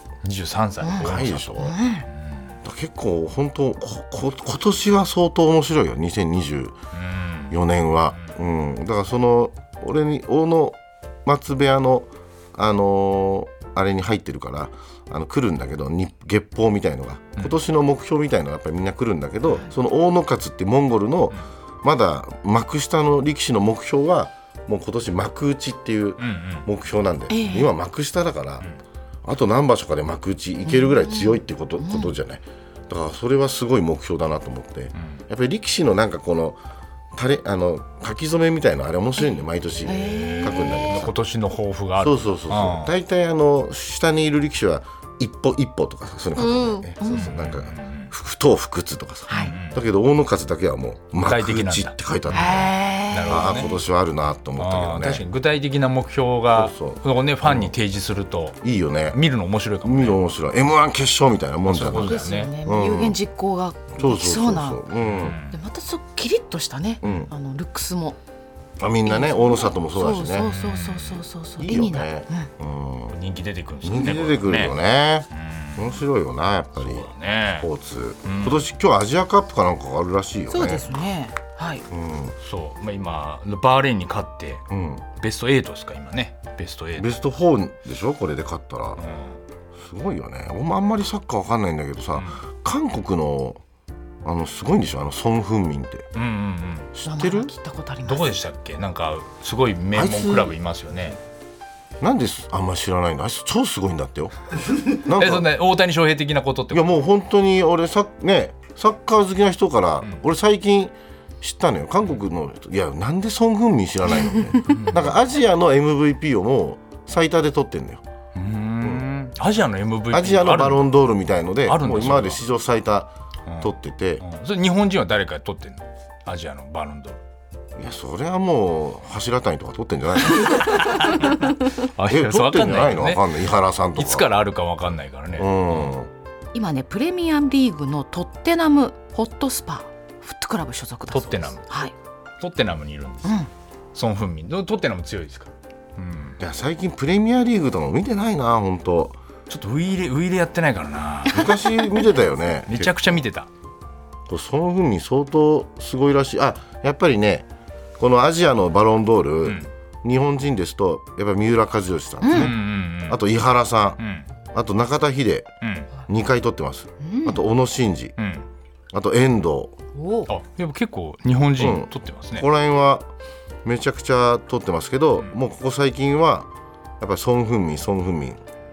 23歳、若いでしょ、だから結構本当ここ今年は相当面白いよ2024年は、うんだからその俺に大野松部屋のあのーあれに入ってるからあの来るんだけどに月報みたいのが今年の目標みたいのがやっぱりみんな来るんだけど、その大野勝ってモンゴルのまだ幕下の力士の目標はもう今年幕内っていう目標なんで、今幕下だから、あと何場所かで幕内いけるぐらい強いってこと,、ことじゃないだからそれはすごい目標だなと思って、やっぱり力士のなんかこのたれあの書き初めみたいなあれ面白いんで毎年書くんだけどさ今年の抱負があるそうそうそうそう大体あの下にいる力士は一歩一歩とかさそういうの書くんだよね、そうそうなんか不当不屈とかさ、だけど大野勝だけはもう具体幕的なんだ内って書いてあるへなるあほあど今ね年はあるなと思ったけあどーね確かに具体的な目標がそうそうこのねファンに提示すると、いいよね見るの面白いかも見る面白い m 1決勝みたいなもんじゃそんうだえ。でよすよねね。有言実行ができそうな。うんでまたそうキリッとしたね。んあのルックスも。まあみんなね大野里もそうだしねそうそうそうそうそうそう。いいよ絵になるね、うん人気出てくるんですよね人気出てくるよこね面白いよなやっぱりれねスポーツ今年今日アジアカップかなんかがあるらしいよねそうですね。はい。そう、まあ、今バーレーンに勝って、んベスト8ですか今ねベスト8ベスト4でしょこれで勝ったら、すごいよね俺もあんまりサッカーわかんないんだけどさ、韓国のあのすごいんでしょあのソン・フンミンってうんうんうん知ってる聞いたことあります。どこでしたっけなんかすごい名門クラブいますよねなんですあんまり知らないのあいつ超すごいんだってよなんえそんかな大谷翔平的なことっていこやともう本当に俺サッ,、ね、サッカー好きな人から、俺最近知ったのよ韓国の人いやなんでソン・フンミン知らな いのってなんかアジアの MVP をもう最多で取ってんだようーんアジアの MVP アジアのバロンンドールみたいのであるんだもう今まで史上最多取ってて、それ日本人は誰か取ってんのアジアのバロンドールいやそれはもう柱谷とか取ってんじゃない のあえ取わってんじゃないのよねわかんない井原さんといかつからあるかわかんないからね、うん今ねプレミアリーグのトッテナムホットスパフットクラブ所属だそうですトッテナムはい、トッテナムにいるんですうん、ソン・フンミントッテナム強いですから、うん、いや最近プレミアリーグとかも見てないな本当ちょっとウイイレウイイレやってないからな昔見てたよねめちゃくち ゃ見てたこれその風に相当すごいらしいあやっぱりねこのアジアのバロンドール、ん日本人ですとやっぱり三浦知良さんですうんうね、んうんあと井原さん、うんあと中田秀うん2回取ってます、あと小野伸二うんあと遠藤おあやっぱ結構日本うん人取ってますね、ここら辺はめちゃくちゃ取ってますけど、もうここ最近はやっぱりソン・フンミンソン・フンミン